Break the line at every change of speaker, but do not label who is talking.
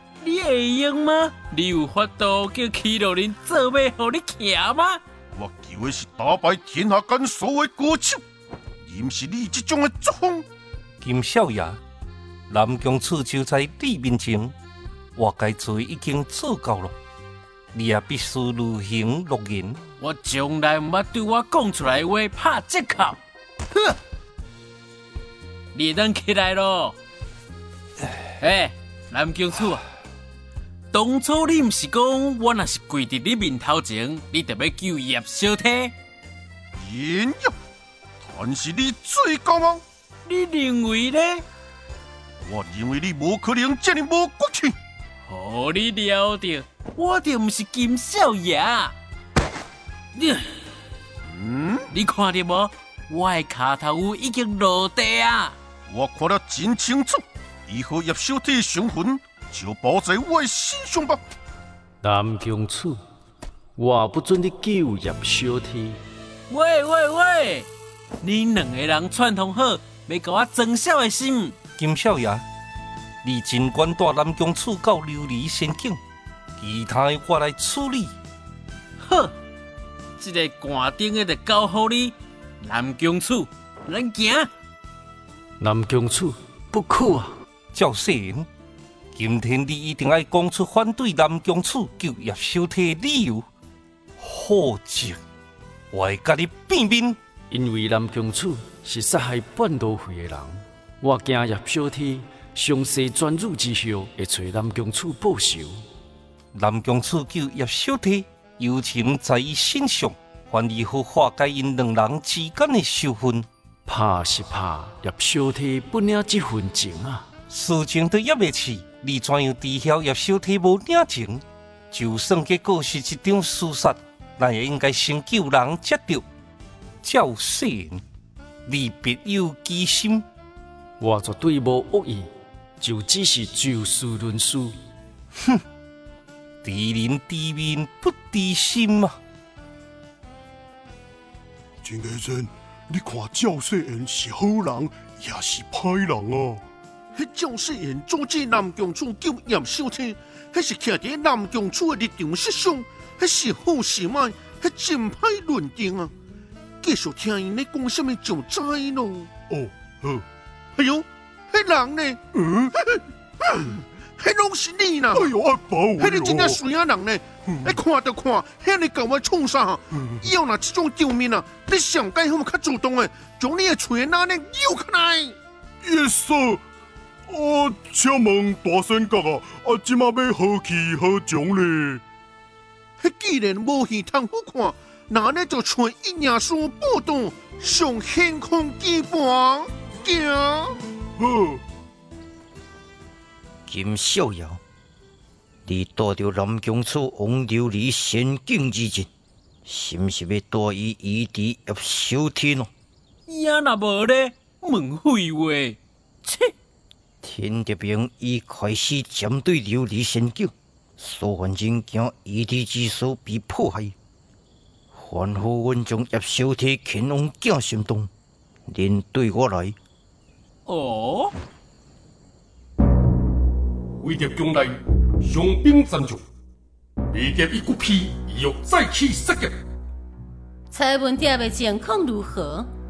你会用吗？你有法度叫祁洛人做马，互你徛吗？
我求的是打败天下间所有高手。不是你这种的作风，
金少爷，南宫处就在你面前，我该做已经做够了，你也必须履行诺言。
我从来唔捌对我讲出来话拍折扣，哼！你等起来咯，哎，南宫处啊，当初你唔是讲我若是跪伫你面头前，你就要救叶小天？
人妖！但是你最高吗？
你认为呢？
我认为你无可能这么无骨气。
哦，你了着，我就不是金少爷。你，嗯，你看到无？我的卡头已经落地啊！
我看得真清楚，以后叶小天的雄魂就包在我的身上吧。
南宫处，我不准你救叶小天。
喂喂喂！你两个人串通好，要给我增小的心。
金少爷，你尽管带南宫处到琉璃仙境，其他的我来处理。
好，这个官顶的就交好你。南宫处，咱行。
南宫处，不可啊！
赵世仁，今天你一定要讲出反对南宫处救叶小天的理由，否则我会甲你变面。
因为南宫处是杀害半都会的人，我惊叶小天上世专入之后会找南宫处报仇。
南宫处救叶小天，友情在伊身上，还如何化解因两人之间的仇恨？
怕是怕叶小天不领这份情啊！
事情都压未起，你怎样知晓叶小天无领情？就算结果是一场厮杀，咱也应该先救人才对。赵世仁，你别有居心。
我绝对无恶意，就只是就事论事。
哼，知人知面不知心嘛。
金先生，你看赵世仁是好人也是歹人啊？
迄赵世仁阻止南宫处救叶小天，迄是徛伫南宫处的立场设想，迄是好是歹，迄真歹论定啊！继续听因咧讲什么就知咯。
哦，好。
哎呦，迄人呢？嗯，迄拢是你呐！
哎呦，阿宝，
迄你真正水啊人呢？你看就看，遐你搞我创啥？以后若这种场面啊，你上街好较主动诶，将你的嘴那呢扭开来。
Yes，我请问大仙阁啊，啊，即马要何去何从咧？
迄既然无戏通好看。那呢就传一年书报道，上天空基盘行。
好，
金逍遥，你带着南宫处王琉璃仙境之前，是毋是要带伊移地叶小天哦？
呀，那无咧，问废话。切！
天德兵已开始针对琉璃仙境，苏焕真惊移地之所被迫害。还好阮将叶小天擒往镜心动，恁对我来。
哦，
为着将来雄兵战场，未得一股皮，欲再起杀敌。
蔡文蝶的情况如何？